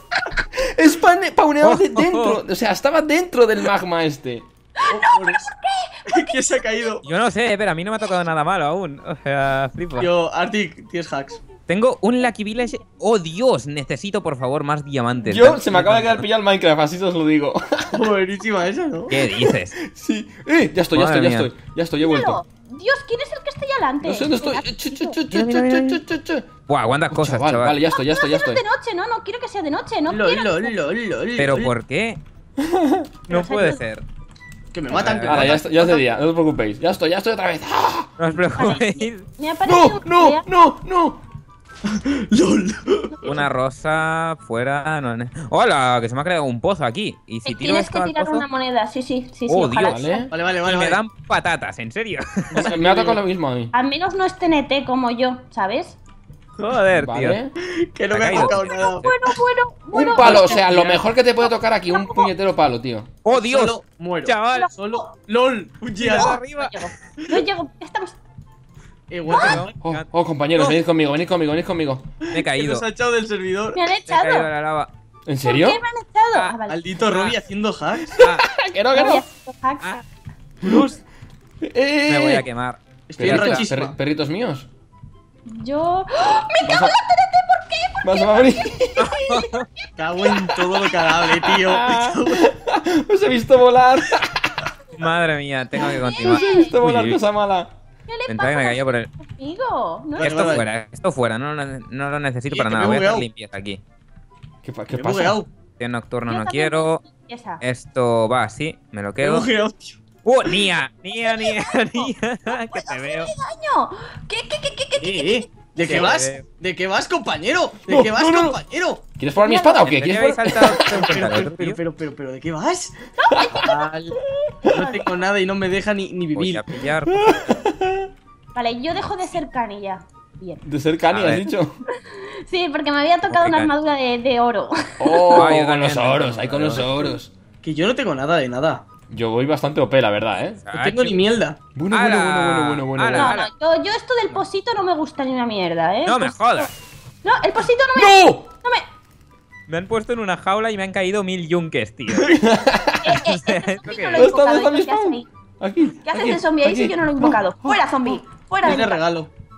Pauneado de dentro. O sea, estaba dentro del magma este. No, ¿por qué? ¿Quién se ha caído? Yo no sé, pero a mí no me ha tocado nada malo aún. O sea, flipa. Tío, Arctic, tienes hacks. Tengo un Lucky Village. ¡Oh, Dios! Necesito, por favor, más diamantes. Yo se me acaba de quedar pillado el Minecraft, así os lo digo. Buenísima esa, ¿no? ¿Qué dices? Sí. ¡Eh! Ya estoy, ya Madre estoy, ya mía. estoy. Ya estoy, he vuelto. Dios, ¿quién es el que está ahí adelante? No sé dónde estoy. Mira, mira. Buah, cuántas Oh, cosas, chaval, chaval. Vale, ya estoy, ya estoy, ya estoy. de noche, no, no quiero que sea de noche, no Lol, quiero. lol, lol, lol, ¿Pero por qué? No puede ser. Que me matan, que me Ahora, ya, matan. está- ya es de día, no os preocupéis. Ya estoy, ya estoy otra vez. ¡Ah! No os preocupéis. Me ha parecido ¡No, una no, no, no! LOL. Una rosa fuera. no ¡Hola! Que se me ha creado un pozo aquí. Y si tiro Tienes que al tirar pozo. una moneda, sí, sí, sí, sí. Oh, ojalá Dios. Vale. Vale, vale, vale. Me dan patatas, ¿en serio? Me ha tocado lo mismo a mí. Al menos no es TNT como yo, ¿sabes? Joder, tío. Vale. Que no Me ha tocado nada. Bueno, bueno, bueno. Un palo, o sea, lo mejor que te puede tocar aquí, un puñetero palo, tío. ¡Oh, Dios! Solo muero. Chaval. Solo. LOL. Un día. arriba. No llego, no llego, estamos. Eh, what the fuck? Oh, oh, compañeros, No. venid conmigo, venid conmigo, venid conmigo. Me he Que caído. nos ha echado del servidor. Me han Me he caído echado. la lava. ¿En ¿Por serio? qué me han echado? Ah, Ah, vale. Maldito Robbie haciendo hacks. Ah, Que no, que No hacks. ah, Plus. Eh, me voy a quemar. Estoy en perritos, rachísima. perri- perritos míos. Yo. ¡Ah! ¡Me cago en la TNT! ¿Por qué? ¿Por Vas a abrir. Cago en todo lo cagable, tío. Os he visto volar. Madre mía, tengo que continuar. Os he visto volar, cosa mala. Qué le que me pasa cayó por el. conmigo? No Esto vale. fuera, esto fuera, no, lo ne- no lo necesito para nada. me Voy a hacer limpieza aquí. ¿Qué, pa- Me qué pasa? Tío nocturno no quiero. Esto va así, me lo Me quedo. bugueado, tío. ¡Uh! ¡Nia! ¡Nia, Nia, Nia! Que te veo. Daño. ¿Qué, qué, qué, qué, qué, qué? Eh. ¿De qué vas? veo. ¿De qué vas, compañero? ¿De No, qué vas, no, no, no. compañero? ¿Quieres probar mi espada o qué? ¿En serio ¿Quieres probar? Pero, pero, pero, pero, pero, pero, ¿de qué vas? No tengo nada y no me deja ni, ni Voy vivir. a pillar. Vale, yo dejo de ser canilla. Bien. De ser cani, has dicho. Sí, porque me había tocado una armadura de, de oro. Oh, Ah, yo con los oros, ahí con los oro. oros. Que yo no tengo nada de nada. Yo voy bastante OP, la verdad, ¿eh? No tengo ni mierda. Bueno, bueno, bueno, bueno, bueno, bueno. ¡Hala! bueno. No, no, yo, yo esto del posito no me gusta ni una mierda, ¿eh? No me jodas. No, el posito no me. ¡No! No me. Me han puesto en una jaula y me han caído mil yunques, tío. Eh, eh, este ¿Esto zombie qué no es? lo he ¿Dónde está, invocado. dónde ¿y está ¿Qué haces mi ahí? Aquí. ¿Qué haces aquí, de zombie ahí si yo no lo he invocado? ¡Fuera, zombie! ¡Fuera de regalo.